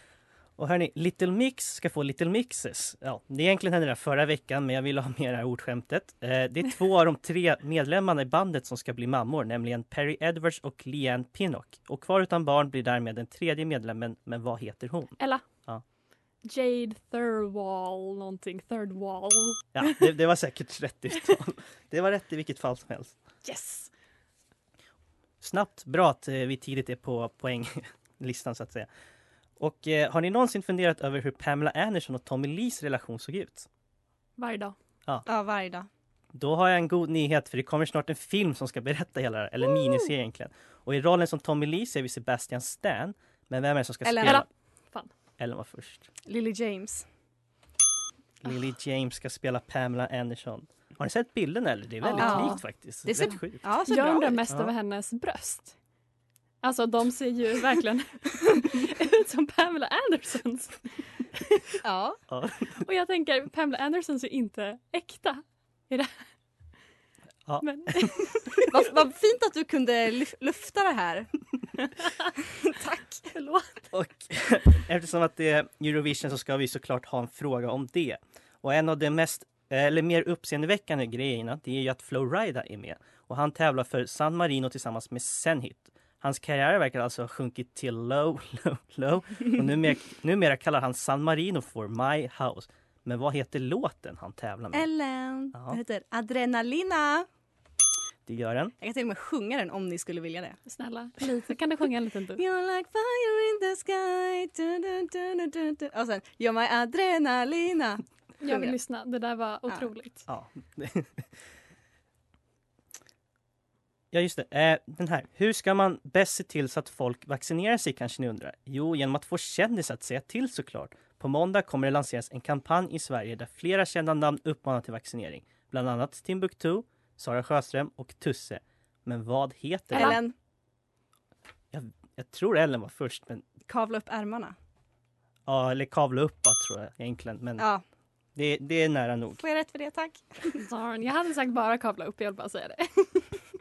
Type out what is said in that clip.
Och hörni, Little Mix ska få Little Mixes. Ja, det egentligen hände det här förra veckan, men jag ville ha med det här ordskämtet. Eh, det är två av de tre medlemmarna i bandet som ska bli mammor, nämligen Perry Edwards och Leanne Pinnock. Och kvar utan barn blir därmed den tredje medlemmen, men vad heter hon? Ella. Ja. Jade Thirlwall någonting. Thirdwall. Ja, det, det var säkert rätt uttal. Det var rätt i vilket fall som helst. Yes! Snabbt, bra att eh, vi tidigt är på poänglistan så att säga. Och eh, har ni någonsin funderat över hur Pamela Anderson och Tommy Lees relation såg ut? Varje dag. ja varje dag. Då har jag en god nyhet för det kommer snart en film som ska berätta hela det här, eller miniserie egentligen. Och i rollen som Tommy Lee ser vi Sebastian Stan. Men vem är det som ska Ellen. spela? Ella. Fan. Ellen var först. Lily James. Lily James ska spela Pamela Anderson. Har ni sett bilden eller? Det är väldigt Ja. likt faktiskt. Det ser- Rätt sjukt. Ja, så jag Alltså, bra. undrar mest Ja. över hennes bröst. Alltså de ser ju verkligen ut som Pamela Andersons. Ja. Ja. Och jag tänker Pamela Andersons är inte äkta. Ja. Men, Vad, vad fint att du kunde lyf- lufta det här. Tack. förlåt. Och eftersom att det är Eurovision så ska vi såklart ha en fråga om det. Och en av de mest, eller mer uppseendeväckande grejerna, det är ju att Flowrida är med. Och han tävlar för San Marino tillsammans med Senhit. Hans karriär verkar alltså ha sjunkit till low, low, low. Och numera, numera kallar han San Marino för My House. Men vad heter låten han tävlar med? Ellen, Ja. den heter Adrenalina. Det gör den. Jag kan till och med sjunga den om ni skulle vilja det. Snälla, lite. Kan du sjunga en liten du? You're like fire in the sky. Du, du, du, du, du, du. Och sen, you're my adrenalina. Jag vill lyssna. Det där var Ja. otroligt. Ja. ja, just det. Eh, den här. Hur ska man bäst se till så att folk vaccinerar sig kanske ni undrar? Jo, genom att få kändisar att säga till såklart. På måndag kommer det lanseras en kampanj i Sverige där flera kända namn uppmanar till vaccinering. Bland annat Timbuktu, Sara Sjöström och Tusse. Men vad heter den? Ellen, Jag tror Ellen var först, men kavla upp ärmarna. ja, eller kavla upp va, tror jag egentligen. Men Ja, det, det är nära nog. får jag rätt för det? Tack. Darn, jag hade sagt bara kavla upp. Jag vill bara säga det.